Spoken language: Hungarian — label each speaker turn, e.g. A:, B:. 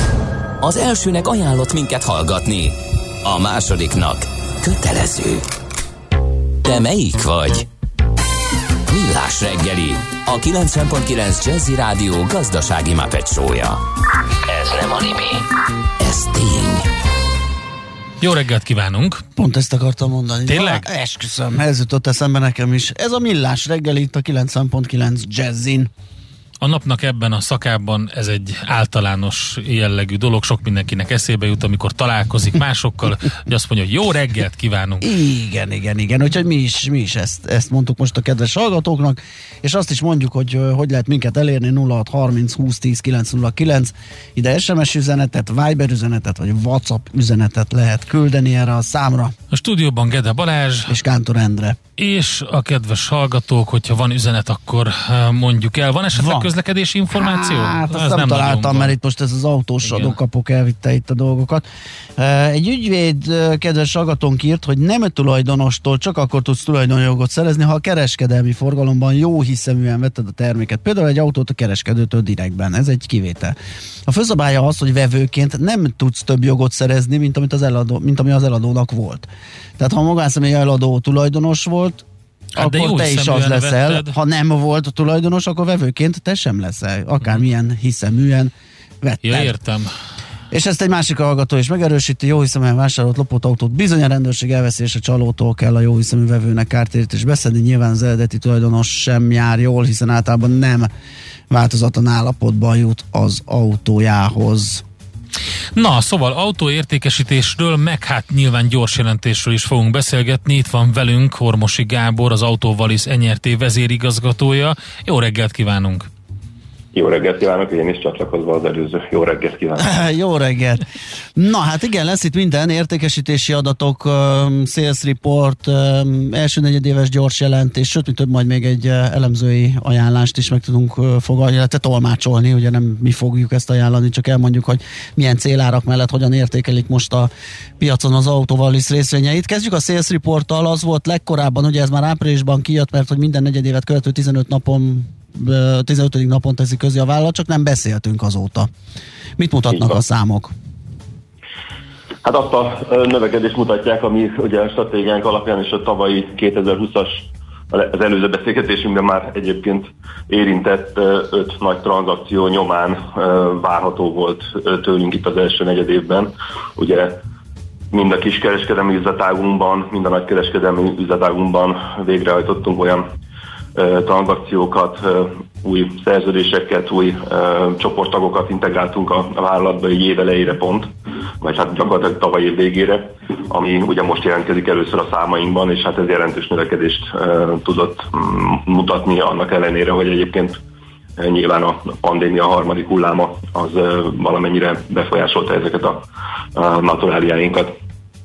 A: Az elsőnek ajánlott minket hallgatni, a másodiknak kötelező. Te melyik vagy? Millás reggeli, a 90.9 Jazzy Rádió gazdasági mapetsója. Ez nem animi, ez tény.
B: Jó reggelt kívánunk!
C: Pont ezt akartam mondani.
B: Tényleg?
C: Ha, esküszöm, ez jutott eszembe nekem is. Ez a millás reggel itt a 90.9 Jazzin.
B: A napnak ebben a szakában ez egy általános jellegű dolog, sok mindenkinek eszébe jut, amikor találkozik másokkal, hogy azt mondja, hogy jó reggelt kívánunk.
C: Igen, igen, igen. Úgyhogy mi is, mi is ezt, ezt mondtuk most a kedves hallgatóknak, és azt is mondjuk, hogy hogy lehet minket elérni 0630 20 10 909. Ide SMS üzenetet, Viber üzenetet, vagy WhatsApp üzenetet lehet küldeni erre a számra.
B: A stúdióban Gede Balázs.
C: És Kántor Endre.
B: És a kedves hallgatók, hogyha van üzenet, akkor mondjuk el. Van esetleg van. Közlekedési információ?
C: Hát azt nem, nem találtam, mert itt most ez az autós Igen. adókapok elvitte itt a dolgokat. Egy ügyvéd kedves hallgatónk írt, hogy nem tulajdonostól csak akkor tudsz tulajdonjogot szerezni, ha a kereskedelmi forgalomban jó hiszeműen vetted a terméket. Például egy autót a kereskedőtől direktben. Ez egy kivétel. A főszabálya az, hogy vevőként nem tudsz több jogot szerezni, mint, amit az eladó, mint ami az eladónak volt. Tehát ha a magánszemély eladó tulajdonos volt, Hát akkor te is az leszel. Vetted. Ha nem volt a tulajdonos, akkor vevőként te sem leszel. Akármilyen hiszeműen vetted.
B: Ja, értem.
C: És ezt egy másik hallgató is megerősíti, jó hiszeműen vásárolt lopott autót bizony a rendőrség elveszése csalótól kell a jó hiszemű vevőnek kártérítés beszedni, nyilván az eredeti tulajdonos sem jár jól, hiszen általában nem változatlan állapotban jut az autójához.
B: Na, szóval autóértékesítésről, meg hát nyilván gyors jelentésről is fogunk beszélgetni. Itt van velünk Hormosi Gábor, az Autóvalis NRT vezérigazgatója. Jó reggelt kívánunk!
D: Jó reggelt kívánok, én is csatlakozva az előző. Jó reggelt kívánok.
C: Jó reggelt. Na hát igen, lesz itt minden, értékesítési adatok, sales report, első negyedéves gyors jelentés, sőt, mi több majd még egy elemzői ajánlást is meg tudunk fogadni, illetve tolmácsolni, ugye nem mi fogjuk ezt ajánlani, csak elmondjuk, hogy milyen célárak mellett hogyan értékelik most a piacon az autóvalis részvényeit. Kezdjük a sales reporttal, az volt legkorábban, ugye ez már áprilisban kijött, mert hogy minden negyedévet követő 15 napon 15. napon teszi közé a vállalat, csak nem beszéltünk azóta. Mit mutatnak a számok?
D: Hát azt a növekedést mutatják, ami ugye a stratégiánk alapján és a tavalyi 2020-as az előző beszélgetésünkben már egyébként érintett öt nagy tranzakció nyomán várható volt tőlünk itt az első negyed évben. Ugye mind a kiskereskedelmi üzletágunkban, mind a nagykereskedelmi üzletágunkban végrehajtottunk olyan tranzakciókat, új szerződéseket, új csoporttagokat integráltunk a, vállalatba egy év elejére pont, vagy hát gyakorlatilag tavaly év végére, ami ugye most jelentkezik először a számainkban, és hát ez jelentős növekedést tudott mm, mutatni annak ellenére, hogy egyébként nyilván a pandémia harmadik hulláma az valamennyire befolyásolta ezeket a, a naturáliáinkat.